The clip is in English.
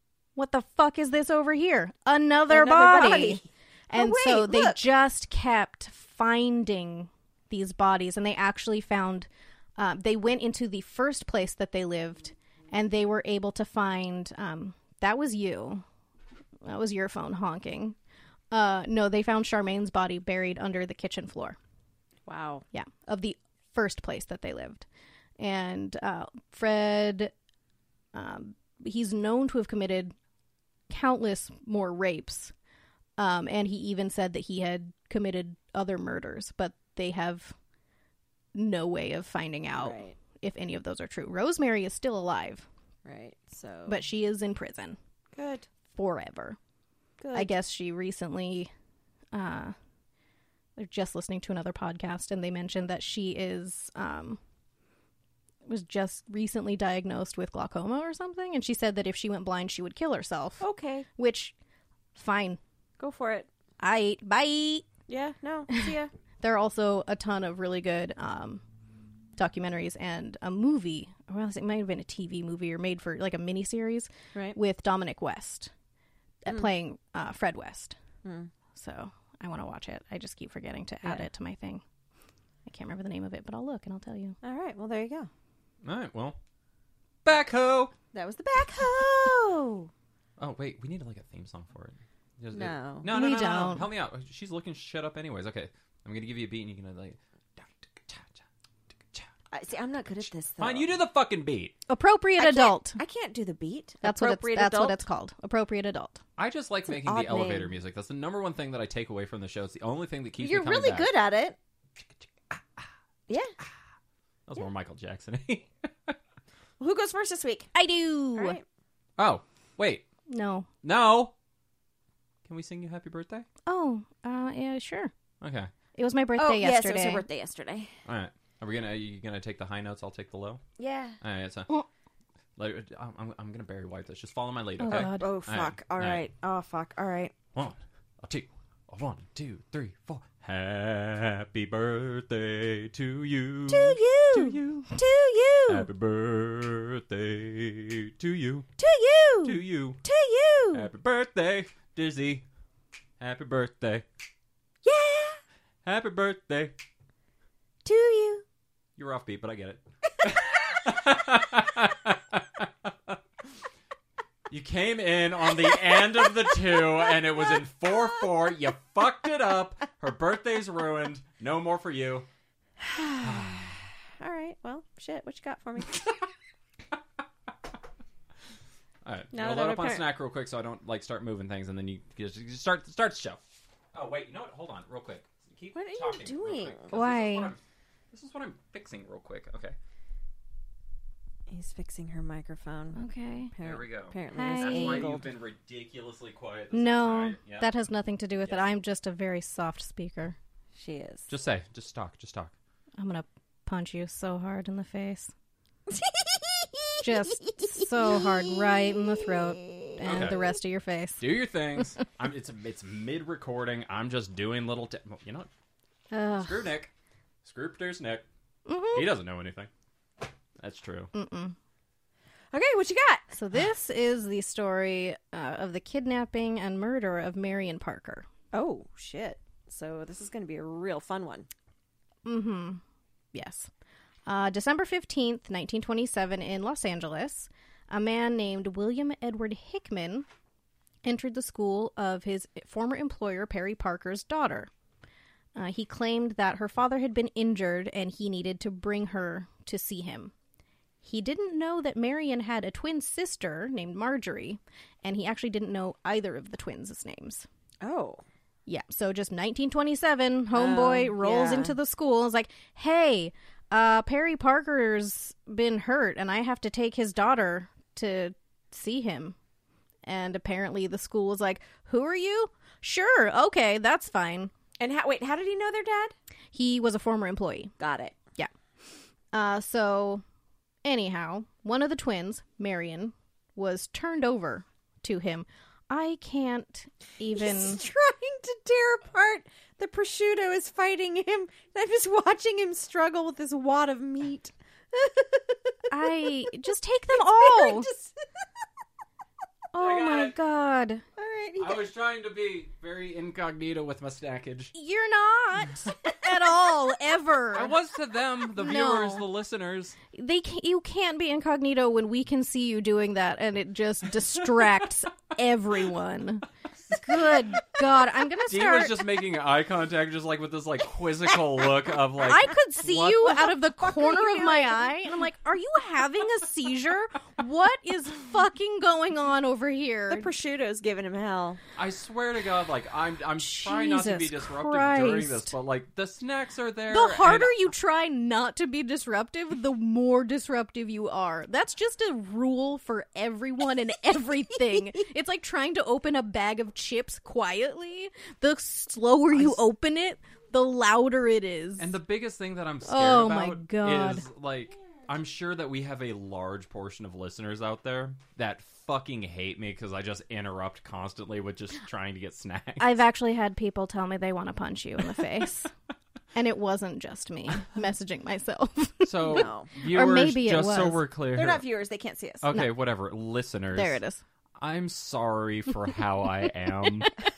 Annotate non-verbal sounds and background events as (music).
what the fuck is this over here? Another, Another body. body. And Oh, so wait, they look. just kept finding these bodies. And they actually found, uh, they went into the first place that they lived and they were able to find, um, that was you. That was your phone honking. Uh, no, they found Charmaine's body buried under the kitchen floor. wow. Yeah, of the first place that they lived. And uh, Fred, um, he's known to have committed countless more rapes. Um, and he even said that he had committed other murders, but they have no way of finding out Right. if any of those are true. Rosemary is still alive, Right. So. but she is in prison good. forever. Good. I guess she recently uh they're just listening to another podcast and they mentioned that she is um was just recently diagnosed with glaucoma or something and she said that if she went blind she would kill herself. Okay. Which fine. Go for it. I ate bye. Yeah. No. See ya. There are also a ton of really good um documentaries and a movie. Well, it might have been a TV movie or made for like a mini series (laughs) right. with Dominic West uh, Hmm. playing uh, Fred West. So I want to watch it. I just keep forgetting to add Yeah. it to my thing. I can't remember the name of it, but I'll look and I'll tell you. All right. Well, there you go. All right, well, backhoe. That was the backhoe. Oh wait, we need like a theme song for it. There's- No. no, no, We no, no, no. don't. Help me out. She's looking shit up, anyways. Okay, I'm gonna give you a beat, and you can like. I- See, I'm not good at this. Though. Oh. Fine, you do the fucking beat. Appropriate I can't- adult. I can't do the beat. That's what it's, Appropriate that's adult? what it's called. Appropriate adult. I just like an making the odd elevator name. music. That's the number one thing that I take away from the show. It's the only thing that keeps You're me coming really back. good at it. Yeah. That was more Michael Jackson. (laughs) Who goes first this week? I do. All right. oh, wait. No. No. Can we sing you happy birthday? Oh, uh, yeah, sure. Okay. It was my birthday Oh, yes, it yesterday. was her birthday yesterday. All right. Are we gonna? Are you gonna take the high notes? I'll take the low. Yeah. All right. So, Oh. like, I'm, I'm- I'm gonna Barry White this. Just follow my lead. Oh, Okay. God. Oh right. fuck. All All right. right. Oh fuck. All right. One, a two, a one, two, three, four. Happy birthday to you. To you. To you. Uh, To you. Happy birthday to you. To you. To uh, you. To you. Happy birthday, Dizzy. Happy birthday. yeah. Happy birthday. To you. You're offbeat, but I get it. (laughs) you came in on the end of the two, and it was in 4 4. You fucked it up. Her birthday's ruined. No more for you. All right. Well, shit. What you got for me? All right. I'm Now gonna that load up I'm a on parent- snack real quick so I don't like start moving things, and then you just, you just start start the show. Oh wait, you know what? Hold on, real quick. Keep What are you talking real doing? quick, 'cause This Why? is, what I'm, this is what I'm fixing real quick. Okay, He's fixing her microphone. Okay. there we go. Apparently, Hi. it's That's why you've angled. been ridiculously quiet. This No, entire- yeah. that has nothing to do with it. I'm just a very soft speaker. She is. Just say, just talk, just talk. I'm going to punch you so hard in the face. (laughs) Just so hard right in the throat and Okay. the rest of your face. Do your (laughs) things. I'm, it's it's mid recording. I'm just doing little. T- you know, what? Ugh. screw Nick. Screw produce Nick. He doesn't know anything. That's true. Okay. What you got? So this is the story uh, of the kidnapping and murder of Marion Parker. Oh shit. So this is going to be a real fun one. Yes. Uh, December 15th, 1927, in Los Angeles, a man named William Edward Hickman entered the school of his former employer, Perry Parker's daughter. Uh, he claimed that her father had been injured and he needed to bring her to see him. He didn't know that Marion had a twin sister named Marjorie, and he actually didn't know either of the twins' names. Oh. Yeah. So just 1927, homeboy Oh, rolls yeah. into the school and is like, hey, uh, Perry Parker's been hurt and I have to take his daughter to see him. And apparently the school was like, who are you? Sure. Okay. That's fine. And how, wait, how did he know their dad? He was a former employee. Got it. Yeah. Uh, so, anyhow, one of the twins, Marion, was turned over to him. I can't even. He's (laughs) trying to tear apart. The prosciutto is fighting him. And I'm just watching him struggle with this wad of meat. I just take them Very all. dis- Oh my god. (laughs) All right. he- I was trying to be very incognito with my snackage. You're not (laughs) at all ever. I was to them, (laughs) the No. viewers, the listeners. they ca you can't be incognito when we can see you doing that and it just distracts everyone. Good god. I'm going to Dean was start just making eye contact, just like with this like quizzical look of like. I could see what you the out of the corner you of my eye and I'm like, "Are you having a seizure? What is fucking going on over here?" the prosciutto's giving him hell. I swear to God, like I'm, I'm trying not to be Jesus disruptive during this, Christ. but like the snacks are there. The harder and you try not to be disruptive, the more disruptive you are. That's just a rule for everyone (laughs) and everything. it's like trying to open a bag of chips quietly. The slower you open it, the louder it is. And the biggest thing that I'm scared Oh my about God. is like I'm sure that we have a large portion of listeners out there that fucking hate me because I just interrupt constantly with just trying to get snacks. I've actually had people tell me they want to punch you in the (laughs) face. and it wasn't just me messaging myself. so No. viewers, maybe it just so was. we're clear, They're not viewers. They can't see us. okay, whatever, listeners. (laughs) there it is. I'm sorry for how I am.